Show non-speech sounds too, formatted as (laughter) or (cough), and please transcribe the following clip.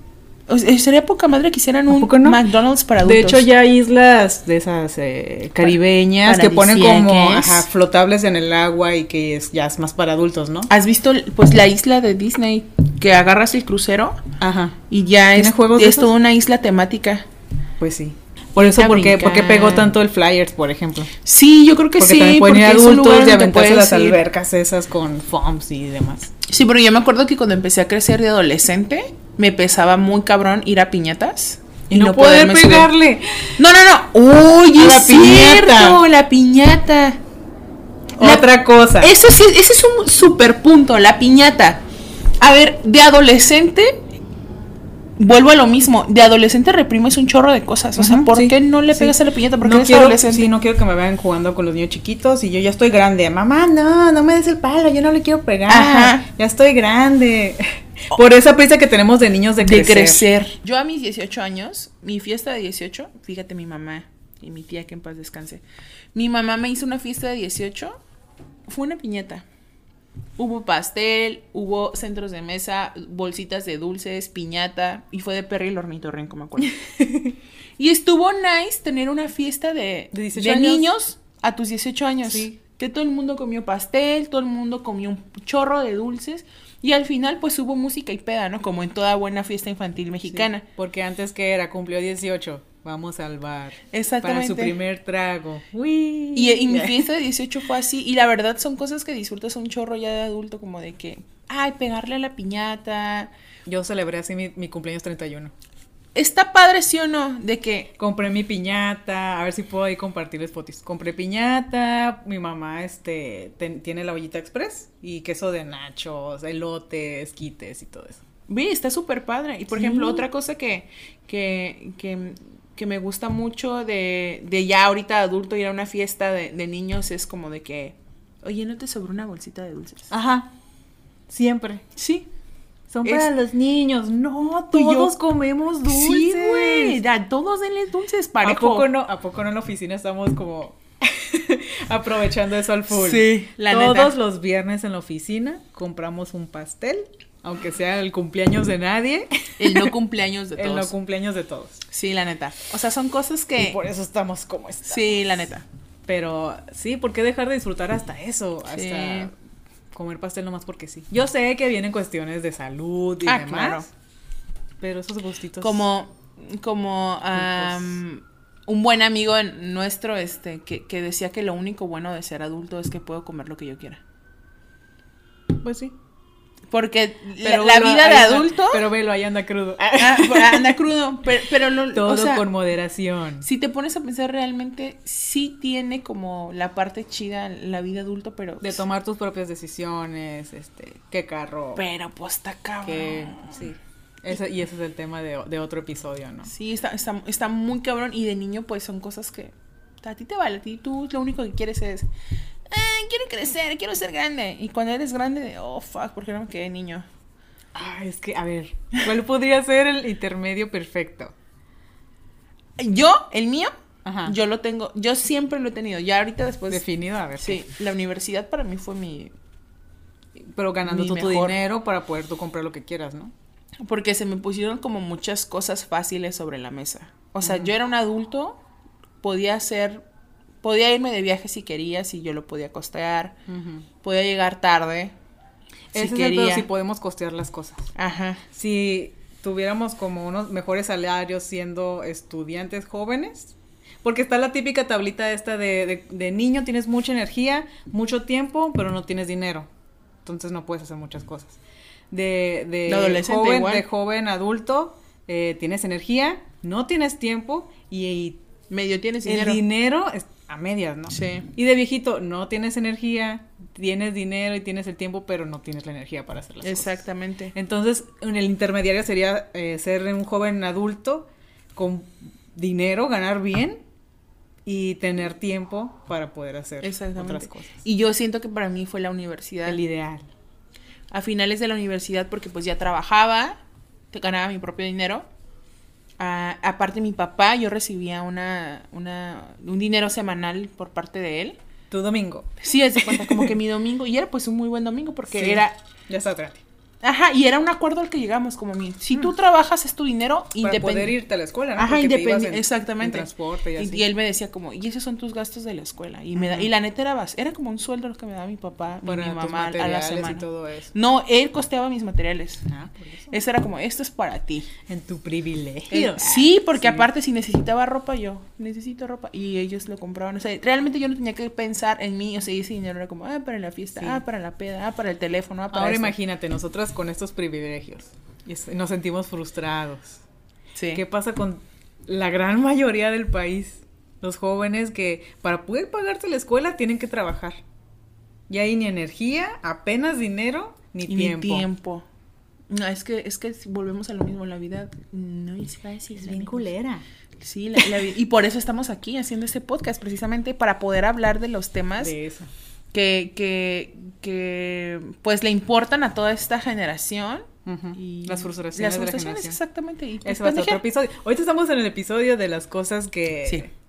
O sea, sería poca madre que hicieran ¿A un poco no? McDonald's para De adultos. hecho ya hay islas de esas eh, caribeñas que ponen como Paradisíacas. ajá, flotables en el agua y que es- ya es más para adultos, ¿no? ¿Has visto pues la isla de Disney que agarras el crucero Ajá. y ya ¿Tiene es, juegos de es esos? toda una isla temática? Pues sí. Por eso, A ¿por qué, brincar. por qué pegó tanto el Flyers, por ejemplo? Sí, yo creo que Porque sí. también pueden ir porque es un lugar adultos y donde aventarse puedes las ir. albercas esas con foams y demás. Sí, pero yo me acuerdo que cuando empecé a crecer de adolescente, me pesaba muy cabrón ir a piñatas. Y, no, poder poderme subir. pegarle. No, no, no. Uy, A es la cierto, piñata. la piñata. La- Otra cosa. Eso sí, ese es un super punto, la piñata. A ver, de adolescente, vuelvo a lo mismo. De adolescente reprimes un chorro de cosas. O sea, Ujú, ¿por sí, qué no le sí. pegas a la piñata? Porque no eres quiero, adolescente. sí, no quiero que me vean jugando con los niños chiquitos y yo ya estoy grande. Mamá, no, no me des el palo, yo no le quiero pegar. Ajá. Ya estoy grande. Por esa prisa que tenemos de niños de de crecer. crecer. Yo a mis 18 años, mi fiesta de 18, fíjate mi mamá y mi tía que en paz descanse. Mi mamá me hizo una fiesta de 18, fue una piñata. Hubo pastel, hubo centros de mesa, bolsitas de dulces, piñata y fue de Perry el ornitorrinco, me acuerdo. y estuvo nice tener una fiesta de, De de, 18 años. niños a tus 18 años. Sí. Que todo el mundo comió pastel, todo el mundo comió un chorro de dulces. Y al final, pues hubo música y peda, ¿no? Como en toda buena fiesta infantil Sí, mexicana. porque antes que era, cumplió 18. Vamos al bar. Para Exactamente. su primer trago. Uy. Y, y mi fiesta de 18 fue así. Y la verdad son cosas que disfrutas un chorro ya de adulto, como de que, ay, pegarle a la piñata. Yo celebré así mi, mi cumpleaños 31. Está padre, sí o no, de que Compré mi piñata, a ver si puedo ahí compartirles fotos. Compré piñata, mi mamá este ten- tiene la ollita express y queso de nachos, elotes, quites y todo eso. Ve, está súper padre. Y por Sí. ejemplo, otra cosa que, que, que, que me gusta mucho de, de ya ahorita adulto ir a una fiesta de, de niños es como de Ah, que, oye, ¿no te sobró una bolsita de dulces? Ajá. Siempre. Sí. Son para Es- los niños. No, Tú y yo- todos comemos dulces. Sí, güey. ya, Todos denles dulces, parejo. ¿A poco, no, ¿A poco no en la oficina estamos como (laughs) aprovechando eso al full? Sí, la Todos neta. los viernes en la oficina compramos un pastel, aunque sea el cumpleaños de nadie, El no cumpleaños de (laughs) todos. el no cumpleaños de todos. sí, la neta. O sea, son cosas Y que... por eso estamos como estamos. Sí, la neta. Pero sí, ¿por qué dejar de disfrutar hasta eso? Hasta Sí. comer pastel nomás porque sí. Yo sé que vienen cuestiones de salud y Ah, demás. claro. Pero esos gustitos. como como pues am, un buen amigo en- nuestro este que, que decía que lo único bueno de ser adulto es que puedo comer lo que yo quiera Pues sí. porque la- Pero la, velo, vida ahí de anda- adulto Pero velo, ahí anda crudo. (laughs) ah, anda crudo pero, pero (laughs) lo- Todo o sea, con moderación. si te pones a pensar realmente sí tiene como la parte chida la vida adulto pero De tomar tus propias decisiones, este, qué carro, pero pues está cabrón qué... Sí. Ese- y ese es el tema de, de otro episodio, ¿no? sí está, está está muy cabrón y de niño pues son cosas que a ti te vale a ti tú lo único que quieres es "Ah, quiero crecer, quiero ser grande. Y cuando eres grande, oh fuck, ¿por qué no me quedé niño? Ah, es que, a ver, ¿cuál podría ser el intermedio perfecto? Yo, el mío, Ajá. yo lo tengo, yo siempre lo he tenido. Ya ahorita después. Definido, a ver. Pues, Sí, la universidad para mí fue mi. pues, Pero ganando Mi tú tu mejor. dinero para poder tú comprar lo que quieras, ¿no? Porque se me pusieron como muchas cosas fáciles sobre la mesa. O sea, Ujú. yo era un adulto, podía hacer. Podía irme de viaje si quería, si yo lo podía costear. Podía llegar tarde. Si Ese es el quería. pedo, si podemos costear las cosas. Ajá. Si tuviéramos como unos mejores salarios siendo estudiantes jóvenes, porque está la típica tablita esta de, de- de niño, tienes mucha energía, mucho tiempo, pero no tienes dinero. Entonces no puedes hacer muchas cosas. De, de De adolescente joven, igual. de joven adulto, eh, tienes energía, no tienes tiempo y, y Medio tienes el dinero. dinero es a medias, ¿no? Sí. Y de viejito, no tienes energía, tienes dinero y tienes el tiempo, pero no tienes la energía para hacer las cosas. Exactamente. Entonces, en el intermediario sería eh, ser un joven adulto con dinero, ganar bien y tener tiempo para poder hacer Exactamente. otras cosas. Y yo siento que para mí fue la universidad. El ideal. A finales de la universidad, porque pues ya trabajaba, te ganaba mi propio dinero. Ah, aparte, mi papá, yo recibía una, una, un dinero semanal por parte de él. Tu domingo. Sí, él se cuenta como que mi domingo, y era pues un muy buen domingo, porque Sí. era. Ya está gratis. Ajá, y era un acuerdo al que llegamos, como mi. Si tú trabajas, es tu dinero Mm. Para poder independiente. irte a la escuela, ¿no? Ajá, Porque te ibas en- independiente, en exactamente. transporte y y, así. y él me decía como, y esos son tus gastos de la escuela. Y, me da- Ujú. y la neta era, bas- era como un sueldo lo que me daba mi papá y para mi tus mamá a la materiales semana. y todo eso. No, él costeaba mis materiales. Ah, por eso. Eso era como, esto es para ti. En tu privilegio. Ah, Eh, sí, porque Sí. aparte si necesitaba ropa, yo necesito ropa. Y ellos lo compraban. O sea, realmente yo no tenía que pensar en mí. O sea, y ese dinero era como, ah, para la fiesta, Sí. ah, para la peda, ah, para el teléfono, ah, para Ahora esto. imagínate, nosotras con estos privilegios y es- nos sentimos frustrados. Sí. ¿Qué pasa con la gran mayoría del país? Los jóvenes que para poder pagarse la escuela tienen que trabajar. Y ahí ni energía, apenas dinero, ni Y tiempo. Ni tiempo. No, es que, es que si volvemos a lo mismo. La vida no es fácil. Es bien amigos. culera. Sí, la- la vi- y por eso estamos aquí haciendo este podcast, precisamente para poder hablar de los temas De eso. que, que, que pues le importan a toda esta generación. Ujú. Y Las frustraciones. Las de la frustraciones, generación. exactamente. Y pues, Ese va a ser otro pendejear. episodio. Ahorita estamos en el episodio de las cosas que Sí.